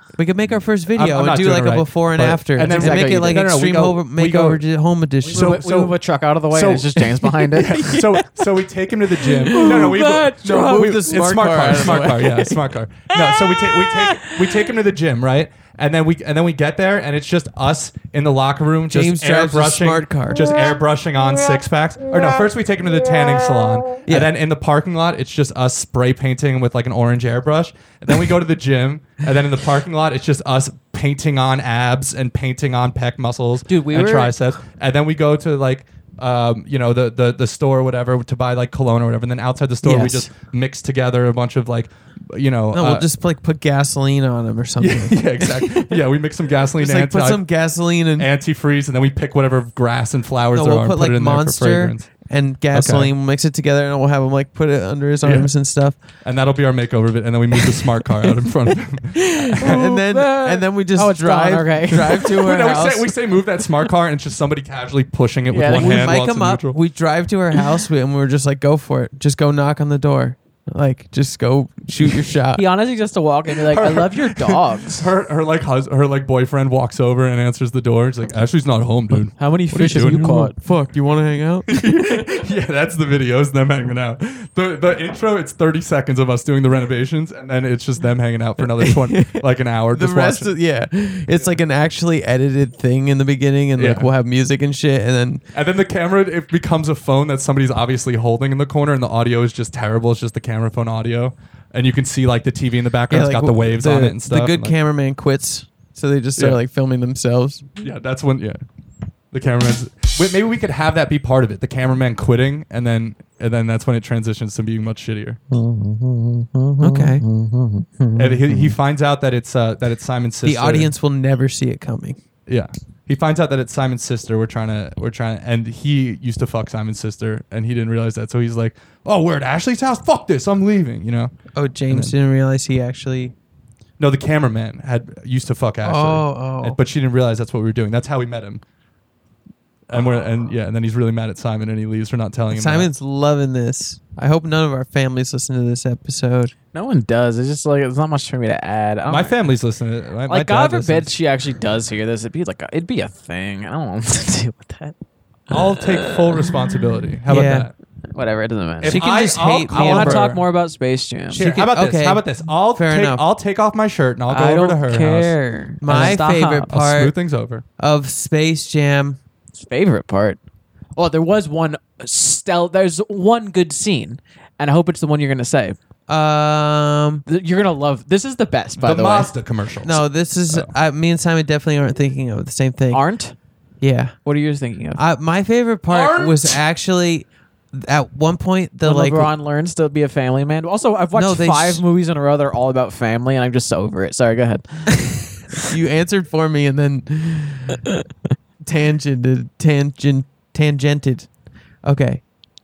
We could make our first video I'm and not do doing like it a right, before and but- after, and and, then exactly make you it do. like No, no, no, we extreme go- over, we makeover go- to home edition. So- we, move- we move a truck out of the way. so- and it's just James behind it. so so we take him to the gym. No, no, we that no, drove we, the it's smart smart car car, out of the smart way. car, yeah, smart car. No, so we take we take we take him to the gym, right? And then we and then we get there, and it's just us in the locker room, just James drives a airbrushing, smart car. just airbrushing on six packs. Or no, first we take him to the tanning salon, Yeah. and then in the parking lot, it's just us spray painting with like an orange airbrush. And then we go to the gym, and then in the parking lot, it's just us painting on abs and painting on pec muscles Dude, we and were- triceps, and then we go to like um, you know the, the the store or whatever to buy like cologne or whatever, and then outside the store we Yes. just mix together a bunch of like you know no, uh, we'll just like put gasoline on them or something. yeah, yeah exactly yeah we mix some gasoline Just and like put some gasoline and antifreeze and then we pick whatever grass and flowers no, there we'll are put and like put it in there for monster fragrance, and gasoline. We'll mix it together and we'll have him like put it under his arms and stuff. and that'll be our makeover of it, and then we move the smart car out in front of him. and then and then we just Oh, it's drive gone, okay. drive to her no, we, house. say, we say move that smart car, and it's just somebody casually pushing it with Yeah, like one we hand. while mic it's him in up. neutral. We drive to her house, we, and we were just like, "Go for it! Just go knock on the door, like just go shoot your shot." He honestly just to walk in and be like, I love your dogs. her her like hus- her like boyfriend walks over and answers the door. She's like, Ashley's not home, dude. How many What are fish have doing you here? caught? Fuck, you want to hang out? yeah, that's the videos, them hanging out. The the intro, it's 30 seconds of us doing the renovations, and then it's just them hanging out for another 20, like an hour. the just rest, watching. of, yeah, it's like an actually edited thing in the beginning, and like Yeah. we'll have music and shit, and then and then the camera, it becomes a phone that somebody's obviously holding in the corner, and the audio is just terrible. It's just the camera phone audio. And you can see like the TV in the yeah, background, like, it's got the w- waves on it and stuff. The good and, like, cameraman quits, so they just start Yeah. like filming themselves. Yeah, that's when, yeah. The cameraman's. Wait, maybe we could have that be part of it. The cameraman quitting, and then and then that's when it transitions to being much shittier. Okay, And he, he finds out that it's uh, that it's Simon's sister. the audience will never see it coming. Yeah. He finds out that it's Simon's sister. We're trying to, we're trying, and he used to fuck Simon's sister, and he didn't realize that. So he's like, "Oh, we're at Ashley's house. Fuck this. I'm leaving." You know? Oh, James didn't realize he actually. No, the cameraman had used to fuck Ashley. Oh, oh. And- But she didn't realize that's what we were doing. That's how we met him. And we're and yeah, and then he's really mad at Simon, and he leaves for not telling him. that. Simon's loving this. I hope none of our families listen to this episode. No one does. It's just like, it's not much for me to add. I don't- my family's listening. My, my Like, God dad forbid listens. she actually does hear this. It'd be like, a, it'd be a thing. I don't want to deal with that. I'll take full responsibility. How Yeah. about that? Whatever, it doesn't matter. If She can I- just I'll- hate me I'll I and want Amber. to her. talk more about Space Jam. Here, how can- about this? okay. How about this? I'll Fair take, enough. I'll take off my shirt and I'll go I over don't to her house. care. My Stop. favorite I'll Part- smooth things over. of Space Jam. favorite part. Well, there was one stel. There's one good scene, and I hope it's the one you're gonna say. Um, Th- You're gonna love. This is the best, by The, the, Mazda commercials. no, this is I, me and Simon definitely aren't thinking of the same thing. way. Aren't? Yeah, What are you thinking of? I, my favorite part Aren't? was actually at one point the When like LeBron learns to be a family man. Also, I've watched No, they five sh- movies in a row. They're all about family, and I'm just over it. Sorry, go ahead. you answered for me and then tangented tangent tangented. Okay,